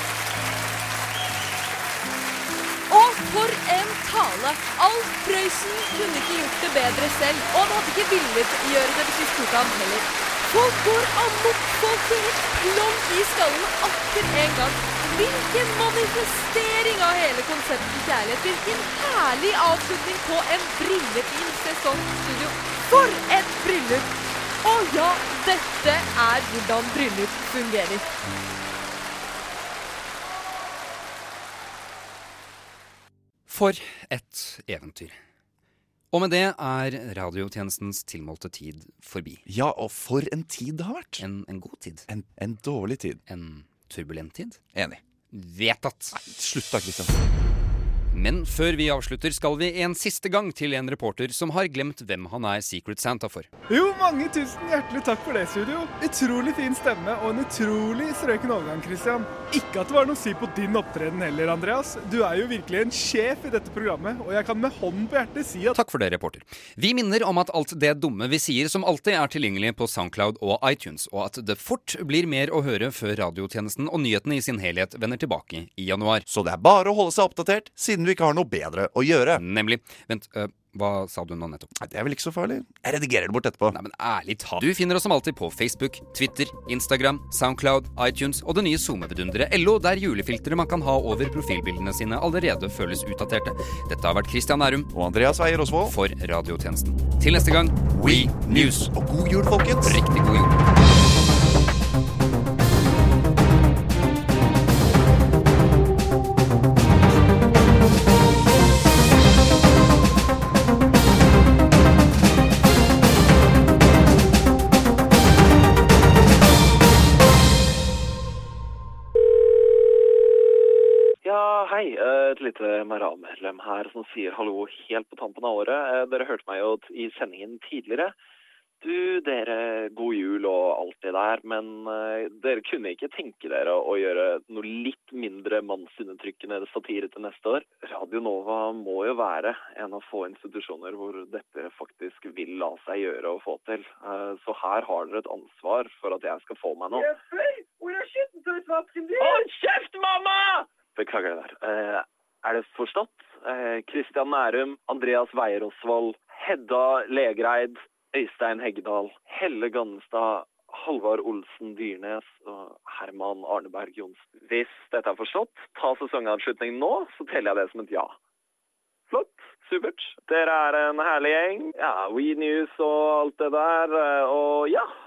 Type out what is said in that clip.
For en tale! Alf Prøysen kunne ikke gjort det bedre selv, og han hadde ikke villet gjøre det hvis vi spurte ham heller. Folk går amok, folk helt plomp i skallen atter en gang. Hvilken manifestering av hele konseptet kjærlighet. Hvilken herlig avslutning på en brillefin sesong studio. For et bryllup! Og ja, dette er hvordan bryllup fungerer. For et eventyr. Og med det er radiotjenestens tilmålte tid forbi. Ja, og for en tid det har vært. En, en god tid. En, en dårlig tid. En turbulent tid. Enig. Vedtatt. Slutt da, Kristian. Men før vi avslutter, skal vi en siste gang til en reporter som har glemt hvem han er Secret Santa for. Jo, mange tusen hjertelig takk for det, studio. Utrolig fin stemme og en utrolig strøken overgang, Christian. Ikke at det var noe å si på din opptreden heller, Andreas. Du er jo virkelig en sjef i dette programmet, og jeg kan med hånden på hjertet si at Takk for det, reporter. Vi minner om at alt det dumme vi sier, som alltid er tilgjengelig på Soundcloud og iTunes, og at det fort blir mer å høre før radiotjenesten og nyhetene i sin helhet vender tilbake i januar. Så det er bare å holde seg oppdatert, siden du ikke har noe bedre å gjøre. Nemlig. Vent, øh, hva sa du nå nettopp? Nei, Det er vel ikke så farlig. Jeg redigerer det bort etterpå. Nei, men ærlig talt. Du finner oss som alltid på Facebook, Twitter, Instagram, Soundcloud, iTunes og det nye SoMe-vidunderet LO, der julefilteret man kan ha over profilbildene sine allerede føles utdaterte. Dette har vært Christian Nærum Og Andreas Weier Osvold for Radiotjenesten. Til neste gang, We News. Og god jul, folkens! Riktig god jul. Et lite Maran-medlem her som sier hallo helt på tampen av året. Eh, Dere hørte meg jo i sendingen tidligere. Du, dere, god jul og alt det der, men eh, dere kunne ikke tenke dere å gjøre noe litt mindre mannsundertrykkende satire til neste år? Radio Nova må jo være en av få institusjoner hvor dette faktisk vil la seg gjøre å få til. Eh, Så her har dere et ansvar for at jeg skal få meg noe. Kjeft, mamma! Beklager det der. Er det forstått? Kristian Nærum, Andreas Weier Osvald, Hedda Legreid, Øystein Heggedal, Helle Gannestad, Halvard Olsen Dyrnes og Herman Arneberg Johnsen. Hvis dette er forstått, ta sesongavslutning nå, så teller jeg det som et ja. Flott. Supert. Dere er en herlig gjeng. Ja, We News og alt det der. eh, Og ja,